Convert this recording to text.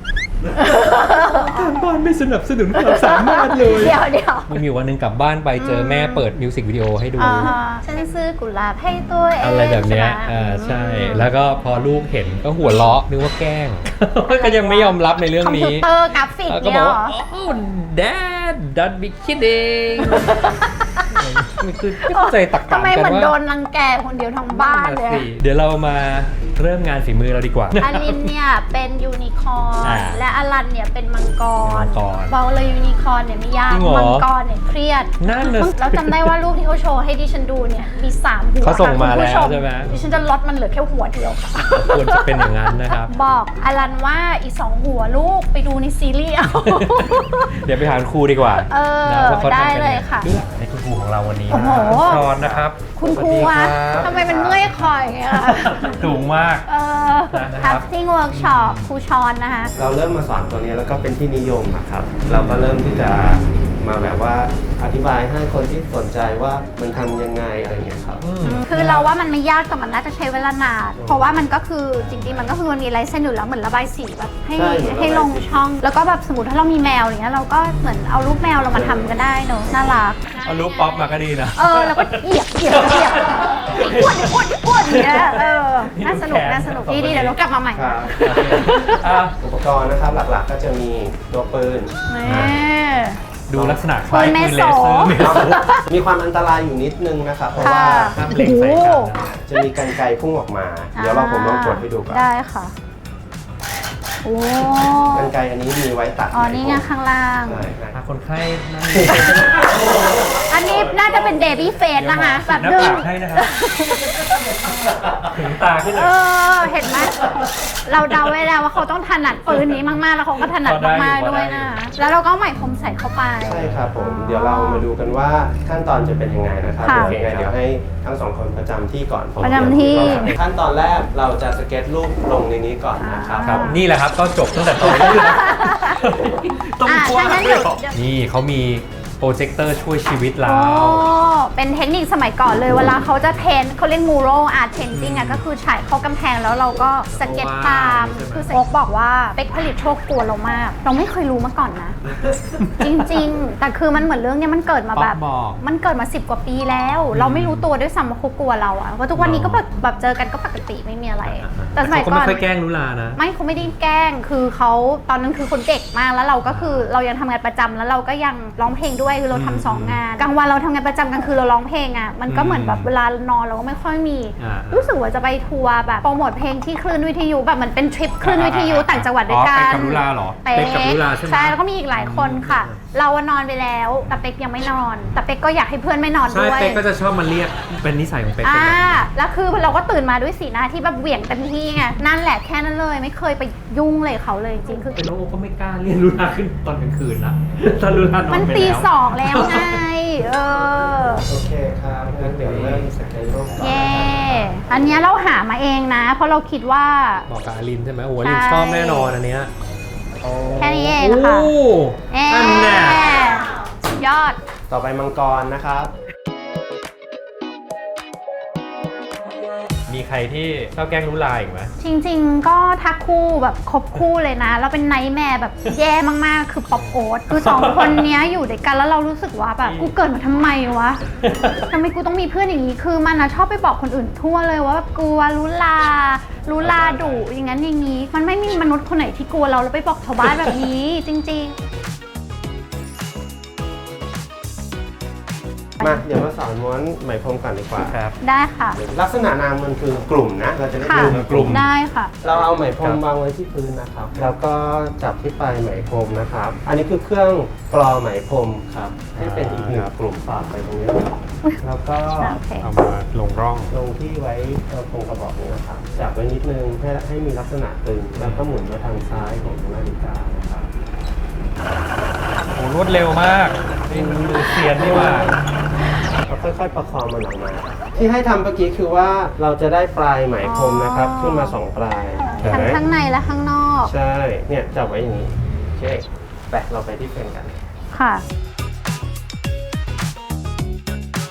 ทางบ้านไม่สนับสนุนความสามารถเลย เดี๋ยวเดี๋ยวมันมีวันหนึ่งกลับบ้านไปเจอแม่เปิดมิวสิกวิดีโอให้ดู อ่าฮะฉันซื้อกุหลาบให้ตัวเองอะไรแบบเนี้ยใช่ไหม อ่าใช่อืมแล้วก็พอลูกเห็นก็หัวเราะนึกว่าแกล้ง ก็ยังไม่ยอมรับในเรื่องคอมพิวนี้เตอร์กราฟิกแล้วก็เนี่บยอกเหรว่าอ oh dad don't be kidding มันคือไม่เข้าใจตักกะทำไมกัเหมือนว่าโดนรังแกคนเดียวทั้งบ้านเลย สิเดี๋ยวเรามา เริ่มงานฝีมือเราดีกว่า อลินเนี่ยเป็นยูนิคอร์อ่านและอลันเนี่ยเป็นมังกรมังกรบอกเลยยูนิคอร์นเนี่ยไม่ยากจริงเหรอมังกรเนี่ยเครียดนั่นน่ะสิแล้วจำได้ว่ารูปที่เขาโชว์ให้ดิฉันดูเนี่ยมีสามหัวเขาส่งมาค่ะคุณผู้ชแล้วใช่ไหม ดิฉันจะลดมันเหลือแค่หัวเดียวค่ะควรจะเป็นอย่างนั้นนะครับ บอกอลันว่าอีกสองหัวลูกไปดูในซีรีส์เอา เดี๋ยวไปหาคุณครูดีกว่าเออนะว่าเขาทำกันได้เลยค่ะนี่ในคุณครูของเราวันนี้โอ้โหชอนนะครับคุณครูสวัอะสดีรับทำไมมันเมื่อยคออย่างเงี้ยอะสูงมากเออนะครับ casting workshop ครูชอนนะคะ เราเริ่มมาสอนตัวนี้แล้วก็เป็นที่นิยมอะครับ เราก็เริ่มที่จะมาแบบว่าอธิบายให้คนที่สนใจว่ามันทำยังไงอะไรอย่างเงี้ยครับอืมคือเราว่ามันไม่ยากแต่มันน่าจะใช้เวลานานเพราะว่ามันก็คือจริงๆมันก็คือมันมีลายเส้นอยู่แล้วเหมือนระบายสีแบบให้ใช่เหมือนระบายสี ให้ลงช่อง แล้วก็แบบสมมติถ้าเรามีแมวอย่างเงี้ยเราก็เหมือนเอารูปแมวเรามาทำก็ได้เนอะน่ารัก เอารูปป๊อปมาก็ดีนะ เออแล้วก็เหยียบเหยียบเหยียบ อ้วนอ้วนอ้วนอย่างเงี้ยเออน่าสนุกน่าสนุกดีดีเดี๋ยวเรากลับมาใหม่ครับอะอุปกรณ์นะครับหลักๆก็จะมีตัวปืนนี่ดูลักษณะคล้ายปืนเมปืนโสเลเซอร์เมโซ มีความอันตรายอยู่นิดนึงนะครับ เพราะว่าค่ะห้ามเล็งใส่กันนะจะมีกันไกรพุ่งออกมา เดี๋ยวเราผมลองกดให้ดูก่อนได้ค่ะโอ้กันไกรอันนี้มีไว้ตัดอ๋อนี่ไงข้างล่าง ใช่ครับอะคนไข้นั่ง อันนี้น่าจะเป็นเบบี้เฟสนะคะแบบหน้าดึง ปากให้นะครับ ถึงตาขึ้นเลเอย อ เห็นไหมเราเดาไว้แล้วว่าเขาต้องถนัดปืนนี้มากๆ แล้วเขาก็ถนัดพอได้มากอยู่ๆด้วยพอได้นะอยู่แล้วเราก็เอาไหมพรมใส่เข้าไป ใช่ครับผม เดี๋ยวเรามาดูกันว่าขั้นตอนจะเป็นยังไงนะครับค่ะเดี๋ยวยังไงเดี๋ยวให้ทั้งสองคนประจำที่ก่อนผมประจำที่ ขั้นตอนแรกเราจะสเก็ตรูปลงในนี้ก่อนนะครับ ครับ นี่แหละครับก็จบตั้งแต่ตอนนี้แล้วต้องอะกว้าถ้างั้นเลเดี๋ยยวเหรอนี่เขามีโป รเจคเตอร์ช่วยชีวิตเราโอ้เป็นเทคนิคสมัยก่อนเลยเวลาเขาจะเพ้นท์เขาเรียกมูโรอาร์ตเพนติ้งอะก็คือฉายเข้ากำแพงแล้วเราก็สเก็ตตามใช่ไหมคือโอ๊กบอกว่าเป็กผลิตโชคกลัวเรามาก เราไม่เคยรู้มาก่อนนะ จริงๆ แต่คือมันเหมือนเรื่องเนี้ยมันเกิดมาแบบ ป๊อกบอกมันเกิดมาสิบกว่าปีแล้ว เราไม่รู้ตัวด้วยซ้ำว่าเขากลัวเราอะเพราะทุกวันนี้ก็แบบแบบเจอกันก็ปกติไม่มีอะไร แต่สมัยเขาก่ไม่อนค่อยแกล้งลุลานะ ไม่เขาไม่ได้แกล้ง คือเขาตอนนั้นคือคนเด็กมาก แล้วเราก็คือเรายังทำงานประจำแล้วเราก็ยังร้องเพลงด้วยคือเราทำสองงานกลางวันเราทำงานประจำกลางคืนเราร้องเพลงอะมันก็เหมือนแบบเวลานอนเราก็ไม่ค่อยมี อ่ารู้สึกว่าจะไปทัวร์แบบโปรโมทเพลงที่คลื่นวิทยุแบบเหมือนเป็นทริปคลื่นวิทยุต่างจังหวัดด้วยกัอ๋อไปนกับลุลาเหรอเป๊ไปกับลุลาใช่ไหมใช่แล้วก็มีอีกหลายคนค่ะ อืม เราอะนอนไปแล้วแต่เป็กยังไม่นอน แต่เป็กก็อยากให้เพื่อนไม่นอนใช่ด้วย เป๊กก็จะชอบมาเรียกเป็นนิสัยของเป๊กอ่าเป็นแบบนี้แล้วคือเราก็ตื่นมาด้วยสีหน้าที่แบบเหวี่ยงเต็มที่ไง นั่นแหละแค่นั้นเลยไม่เคยไปยุ่งเลยเขาเลยจริงๆคือ เป็นน้องโอก็ไม่กล้าเรียกลุลาขึ้นตอนกลางคืนนะตอนลุลานอนมันไปตีแล้วสองแล้วไง เออ โอเคครับงั้นเดี๋ยวเริ่มสเก็ตรูปก่อนเย่นะครับอันเนี้ยเราหามาเองนะ เพราะเราคิดว่า บอกกับอารินใช่ไหมโอ้ใช่อารินชอบแน่นอนอันเนี้ย แค่นี้เองโอ้ค่ะเอ๊อันน่ะสุดยอด ต่อไปมังกรนะครับ มีใครที่ชอบแกล้งลุลาอีกไหมจริงๆ ก็ทักคู่แบบครบคู่เลยนะ แล้วเป็นไนท์แมร์แบบ แย่มากๆ คือป๊อปโอ๊ตคือสองคนเนี้ยอยู่ด้วยกันแล้วเรารู้สึกว่าแบบกูเกิดมาทำไมวะทำไมกูต้องมีเพื่อนอย่างนี้ คือมันนะชอบไปบอกคนอื่นทั่วเลยว่าแบบกลัวรู้ลา รู้ลาดุอย่างนั้นอย่างนี้ มันไม่มีมนุษย์คนไหนที่กลัวเราแล้วไปบอกชาวบ้านแบบนี้ จริง มาเดี๋ยวมาสอนม้วนไหมพรมก่อนดีกว่า ครับๆได้ค่ะ ลักษณะนามมันคือกลุ่มนะ เราจะเรียกค่ะ กลุ่มกลุ่มได้ค่ะ เราเอาไหมพรคมรับวางไว้ที่พื้นนะครับ แล้วก็จับที่ปลายไหมพรมนะครับ อันนี้คือเครื่องกรอไหมพรมครับให้เป็นอีกหนึ่งกลุ่มฝากไปตรงนี้ครับแล้วก็โอเค เอามาลงร่อง ลงที่ไว้ตรงกระบอกนี้นะครับ จับไว้นิดนึงให้ให้มีลักษณะตึง แล้วก็หมุนมาทางซ้ายของนาฬิกานะครับ โอ้รวดเร็วมากนี่ดูเซียนนี่ว่า เราค่อยๆ ประคองมันออกมา ที่ให้ทำเมื่อกี้คือว่าเราจะได้ปลายไหมพรมนะครับอ๋อขึ้นมาสองปลายเห็นทั้งไหมข้างในและข้างนอก ใช่ เนี่ยจับไว้อย่างนี้โอเคไปเราไปที่เฟรมกัน ค่ะ